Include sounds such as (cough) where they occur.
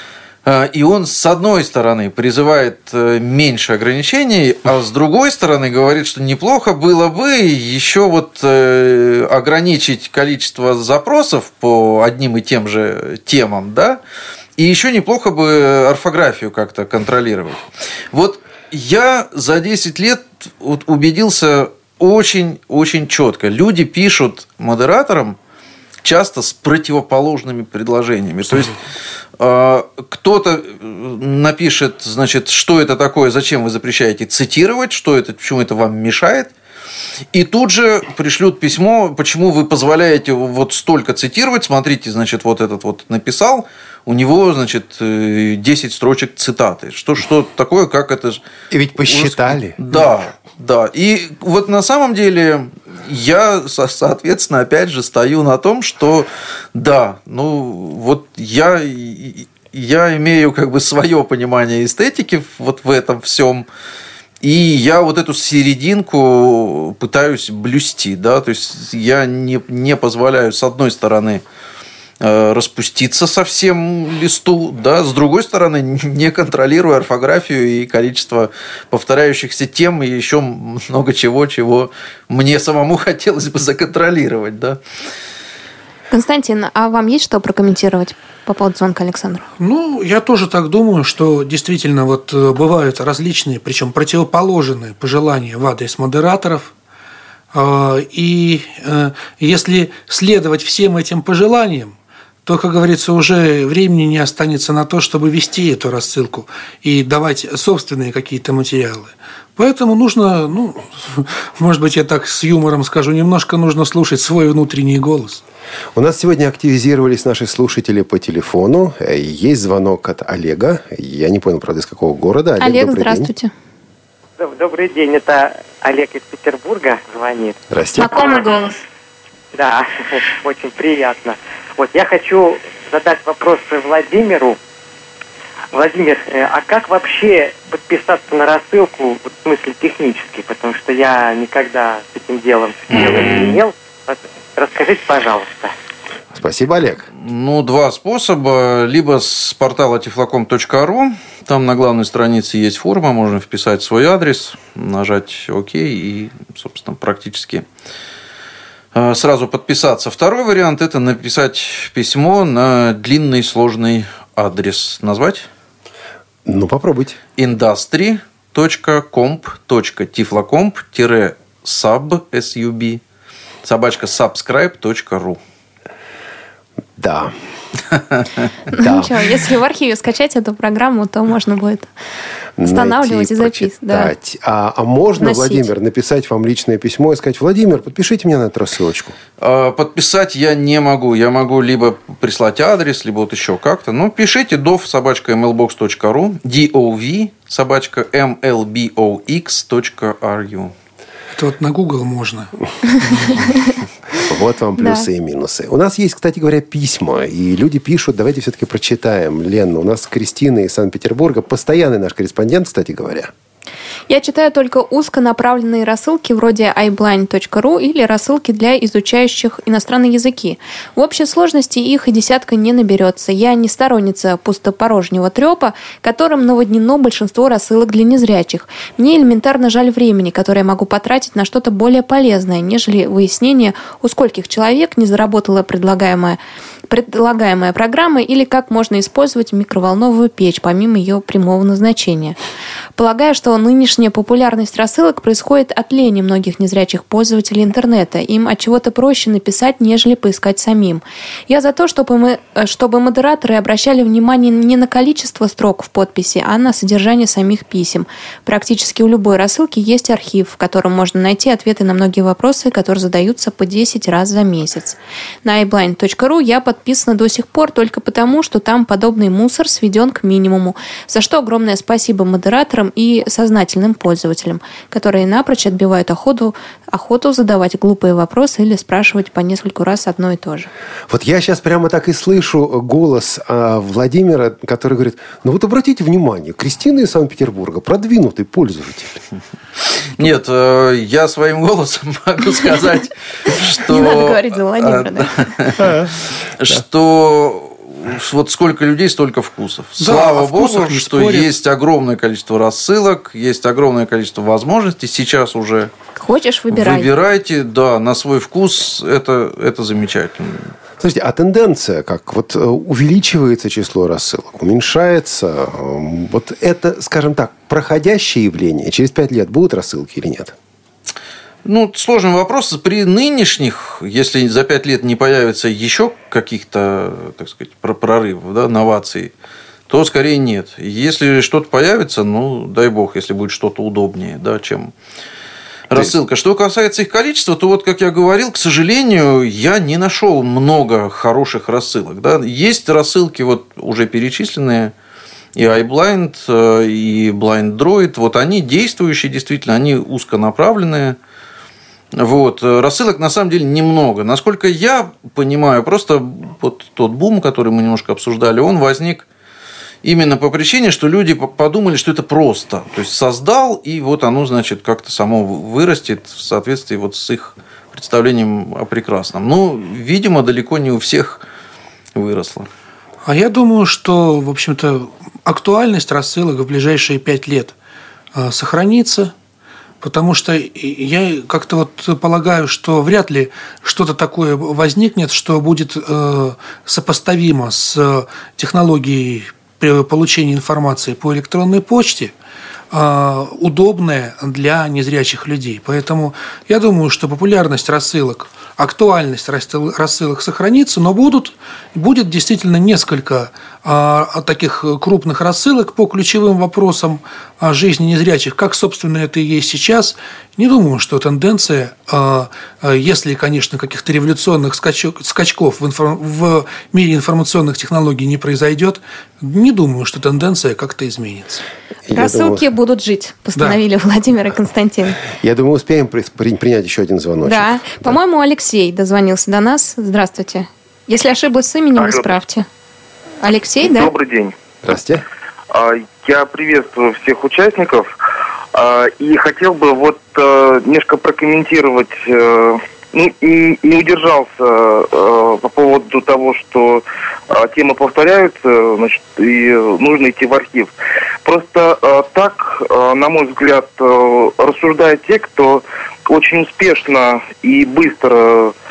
э, и он, с одной стороны, призывает э, меньше ограничений, а с другой стороны говорит, что неплохо было бы еще вот ограничить количество запросов по одним и тем же темам, да, и еще неплохо бы орфографию как-то контролировать. Вот я за 10 лет убедился очень-очень четко. Люди пишут модераторам часто с противоположными предложениями. То есть э, кто-то напишет, значит, что это такое, зачем вы запрещаете цитировать, что это, почему это вам мешает. И тут же пришлют письмо, почему вы позволяете вот столько цитировать. Смотрите, значит, вот этот вот написал, у него, значит, э, 10 строчек цитаты. Что, что такое, как это... И ведь посчитали. Да, да. И вот на самом деле я, со- соответственно, опять же стою на том, что да, ну вот я, я имею как бы свое понимание эстетики вот в этом всем. И я вот эту серединку пытаюсь блюсти, да, то есть я не, не позволяю, с одной стороны, распуститься со всем листу, да, с другой стороны, (laughs) не контролируя орфографию и количество повторяющихся тем и еще много чего, чего мне самому (laughs) хотелось бы законтролировать, да. Константин, а вам есть что прокомментировать по поводу звонка Александру? Ну, я тоже так думаю, что действительно вот э, бывают различные, причем противоположные пожелания в адрес модераторов. А, и э, если следовать всем этим пожеланиям, то, как говорится, уже времени не останется на то, чтобы вести эту рассылку и давать собственные какие-то материалы. Поэтому нужно, ну, (laughs) может быть, я так с юмором скажу, немножко нужно слушать свой внутренний голос. У нас сегодня активизировались наши слушатели по телефону. Э, есть звонок от Олега. Я не понял, правда, из какого города. Олег, Олег здравствуйте. День. Добрый день, это Олег из Петербурга звонит. Здравствуйте. Знакомый голос. Да, (laughs) очень приятно. Вот я хочу задать вопрос Владимиру. Владимир, э, а как вообще подписаться на рассылку, в смысле технически, потому что я никогда с этим делом не имел. Расскажите, пожалуйста. Спасибо, Олег. Ну, два способа. Либо с портала tiflocom.ru. Там на главной странице есть форма, можно вписать свой адрес, нажать ОК и, собственно, практически сразу подписаться. Второй вариант – это написать письмо на длинный сложный адрес. Назвать? Ну, попробуйте. industry.comp.tiflocomp-sub, собачка subscribe.ru. Да. Ну ничего, если в архиве скачать эту программу, то можно будет устанавливать и записывать. А, а можно, Владимир, написать вам личное письмо и сказать, Владимир, подпишите меня на эту рассылочку? А, подписать я не могу. Я могу либо прислать адрес, либо вот еще как-то. Ну, пишите dov собачка mlbox.ru, dov собачка mlbox.ru. Это вот на Google можно. (laughs) Вот вам плюсы да. и минусы. У нас есть, кстати говоря, письма, и люди пишут, давайте все-таки прочитаем. Лен, у нас Кристина из Санкт-Петербурга, постоянный наш корреспондент, кстати говоря. Я читаю только узконаправленные рассылки вроде iblind.ru или рассылки для изучающих иностранные языки. В общей сложности их и десятка не наберется. Я не сторонница пустопорожнего трепа, которым наводнено большинство рассылок для незрячих. Мне элементарно жаль времени, которое я могу потратить на что-то более полезное, нежели выяснение, у скольких человек не заработала предлагаемая предлагаемая программа или как можно использовать микроволновую печь помимо ее прямого назначения. Полагаю, что нынешняя популярность рассылок происходит от лени многих незрячих пользователей интернета. Им от чего-то проще написать, нежели поискать самим. Я за то, чтобы, мы, чтобы модераторы обращали внимание не на количество строк в подписи, а на содержание самих писем. Практически у любой рассылки есть архив, в котором можно найти ответы на многие вопросы, которые задаются по 10 раз за месяц. На iblind.ru я под подписана до сих пор только потому, что там подобный мусор сведен к минимуму, за что огромное спасибо модераторам и сознательным пользователям, которые напрочь отбивают охоту, охоту задавать глупые вопросы или спрашивать по нескольку раз одно и то же. Вот я сейчас прямо так и слышу голос а, Владимира, который говорит, ну вот обратите внимание, Кристина из Санкт-Петербурга, продвинутый пользователь. Нет, э, я своим голосом (laughs) могу сказать, что... (laughs) Не надо говорить за Владимира, да? Что вот сколько людей, столько вкусов. Да, Слава богу, что спорят. есть огромное количество рассылок, есть огромное количество возможностей. Сейчас уже Хочешь, выбирай. Выбирайте, да, на свой вкус. Это, это замечательно. Слушайте, а тенденция как? Вот э, увеличивается число рассылок, уменьшается. Эм, вот это, скажем так, проходящее явление. Через пять лет будут рассылки или нет? Ну, сложный вопрос. При нынешних, если за пять лет не появится еще каких-то, так сказать, прорывов, да, новаций, то скорее нет. Если что-то появится, ну, дай бог, если будет что-то удобнее, да, чем рассылка. Что касается их количества, то вот, как я говорил, к сожалению, я не нашел много хороших рассылок. Да? Есть рассылки, вот уже перечисленные, и iBlind, э, и Blind Droid, вот они действующие, действительно, они узконаправленные. Вот. Рассылок на самом деле немного. Насколько я понимаю, просто вот тот бум, который мы немножко обсуждали, он возник Именно по причине, что люди подумали, что это просто. То есть создал, и вот оно, значит, как-то само вырастет в соответствии вот с их представлением о прекрасном. Ну, видимо, далеко не у всех выросла. А я думаю, что, в общем-то, актуальность рассылок в ближайшие пять лет э, сохранится, потому что я как-то вот полагаю, что вряд ли что-то такое возникнет, что будет э, сопоставимо с технологией получения информации по электронной почте – удобное для незрячих людей. Поэтому я думаю, что популярность рассылок, актуальность рассылок сохранится, но будут, будет действительно несколько а, таких крупных рассылок по ключевым вопросам жизни незрячих, как, собственно, это и есть сейчас. Не думаю, что тенденция, а, если, конечно, каких-то революционных скачков в, информ... в мире информационных технологий не произойдет, не думаю, что тенденция как-то изменится. Рассылки думаю... будут жить, постановили да. (laughs) Владимир и Константин. Я думаю, успеем при... принять еще один звоночек. Да. да. По-моему, Алексей дозвонился до нас. Здравствуйте. Если ошиблась с именем, Алло. исправьте. Алексей, да? Добрый день. Здравствуйте. А, я приветствую всех участников а, и хотел бы вот э, немножко прокомментировать э, ну, и не удержался э, по поводу того, что темы повторяются, значит, и нужно идти в архив. Просто так, на мой взгляд, рассуждают те, кто очень успешно и быстро